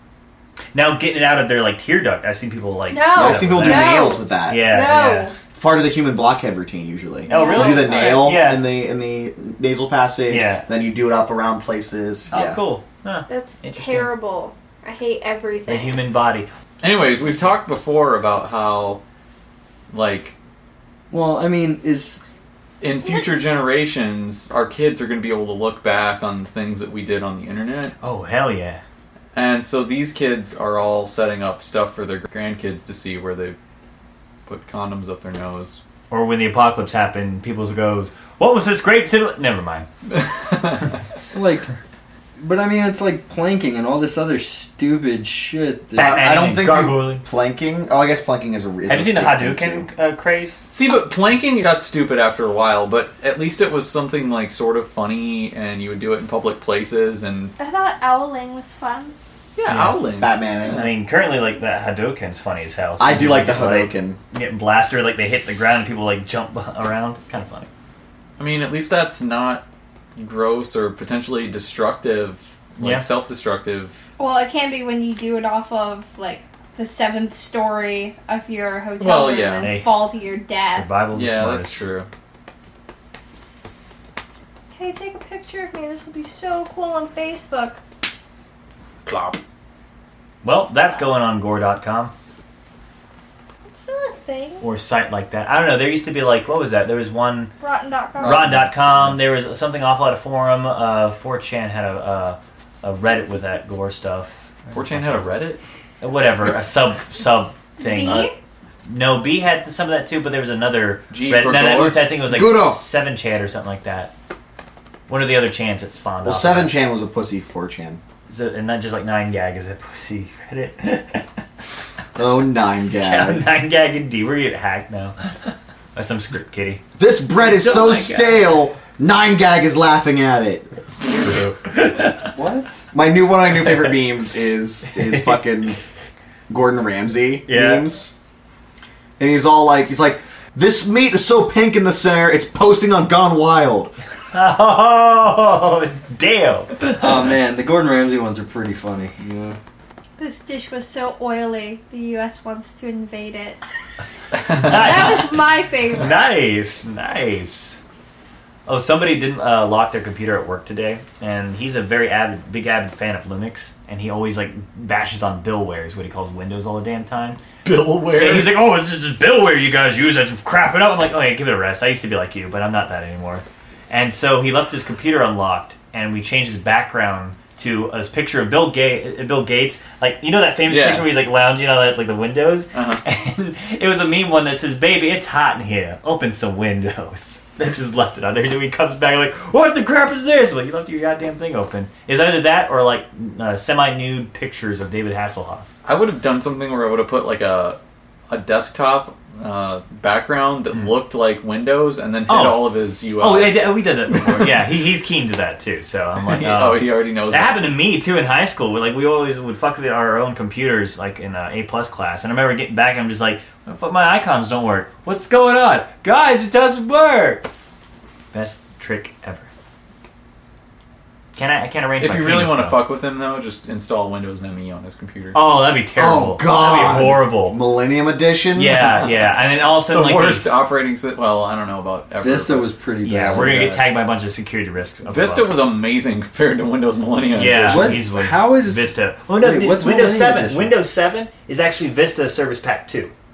Now getting it out of their like tear duct. I've seen people like No. Yeah, I've seen people do No. nails with that. Yeah, No. yeah. It's part of the human blockhead routine usually. Oh, really? You do the nail Alright, yeah. and the and the nasal passage. Yeah. Then you do it up around places. Oh, yeah. cool. That's Interesting. terrible. I hate everything. body. Anyways, we've talked before about how, like, well, I mean, is in future generations, our kids are going to be able to look back on the things that we did on the internet. Oh hell yeah! And so these kids are all setting up stuff for their grandkids to see where they put condoms up their nose. Or when the apocalypse happened, people goes, "What was this great civil?" Never mind. like, but I mean, it's like planking and all this other stupid shit. that- But I don't think you, planking. Oh, I guess planking is a. Is Have you a seen the big thing, Hadouken? too. Uh, craze. See, but planking got stupid after a while, but at least it was something like sort of funny and you would do it in public places and I thought owling was fun. Yeah, owling. Batman. I mean, currently, like that Hadouken's funny as hell. I do like the Hadoken. Getting blaster, like they hit the ground and people like jump around. Kind of funny. I mean, at least that's not gross or potentially destructive, like Yeah. self-destructive. Well, it can be when you do it off of like the seventh story of your hotel Well, room yeah. and Hey. fall to your death. Survival of the Yeah, smartest. that's true. Hey, take a picture of me. This will be so cool on Facebook. Plop. Well, that's going on gore.com It's still a thing. or a site like that. I don't know. There used to be like, what was that? There was one Rotten.com. Ron.com. There was something awful at a forum. Uh, 4chan had a, uh, a, a Reddit with that gore stuff. 4chan had a Reddit? Uh, Whatever, a sub sub thing. B? Uh, no, B had some of that too, but there was another G Reddit. for no, no, gore? which I think it was like Guro. 7chan or something like that. One of the other chans that spawned Well, off. seven chan was a pussy. Four chan. So, and not just like 9gag is a pussy Reddit. Oh, nine Yeah, gag. 9gag indeed. We're getting hacked now. By some script kitty. This bread is Oh so my God. stale. Nine gag is laughing at it. What? My new one of my new favorite memes is is fucking Gordon Ramsay Yeah. memes. And he's all like he's like, This meat is so pink in the center, it's posting on Gone Wild. Oh damn. Oh man, the Gordon Ramsay ones are pretty funny. Yeah. This dish was so oily, the U.S. wants to invade it. that was my favorite. nice, nice. Oh, somebody didn't uh, lock their computer at work today, and he's a very avid, big avid fan of Linux, and he always like bashes on Billware, is what he calls Windows all the damn time. Billware? Yeah, he's like, oh, this is Billware you guys use. That's crapping up. I'm like, oh yeah, give it a rest. I used to be like you, but I'm not that anymore. And so he left his computer unlocked, and we changed his background to a picture of Bill Ga- uh, Bill Gates, like you know that famous Yeah. picture where he's like lounging on that like the windows. And it was a meme one that says, "Baby, it's hot in here. Open some windows." They just left it on there. Then he comes back like, "What the crap is this?" Well, you left your goddamn thing open. It's either that or like uh, semi-nude pictures of David Hasselhoff. I would have done something where I would have put like a a desktop uh, background that looked like Windows, and then hit Oh. all of his UI. Oh, I did- we did that before. yeah, he, he's keen to that too. So I'm like, uh, Oh, he already knows That, that. happened to me too in high school. Like we always would fuck with our own computers, like in uh, A plus class. And I remember getting back, and I'm just like, but my icons don't work. What's going on, guys? It doesn't work. Best trick ever. Can I? I can't arrange. If my you really penis, want to though. fuck with him, though, just install Windows ME on his computer. Oh, that'd be terrible. Oh, God. that'd be horrible. Millennium Edition. Yeah, yeah, and then all of a sudden, the like worst the- operating system. Well, I don't know about ever. Vista was pretty. yeah, we're gonna get tagged by a bunch of security risks. up Vista above. was amazing compared to Windows Millennium. Yeah, Edition. easily. How is Vista? Oh no, Wait, Windows what's Millennium Seven. Edition? Windows Seven is actually Vista Service Pack Two.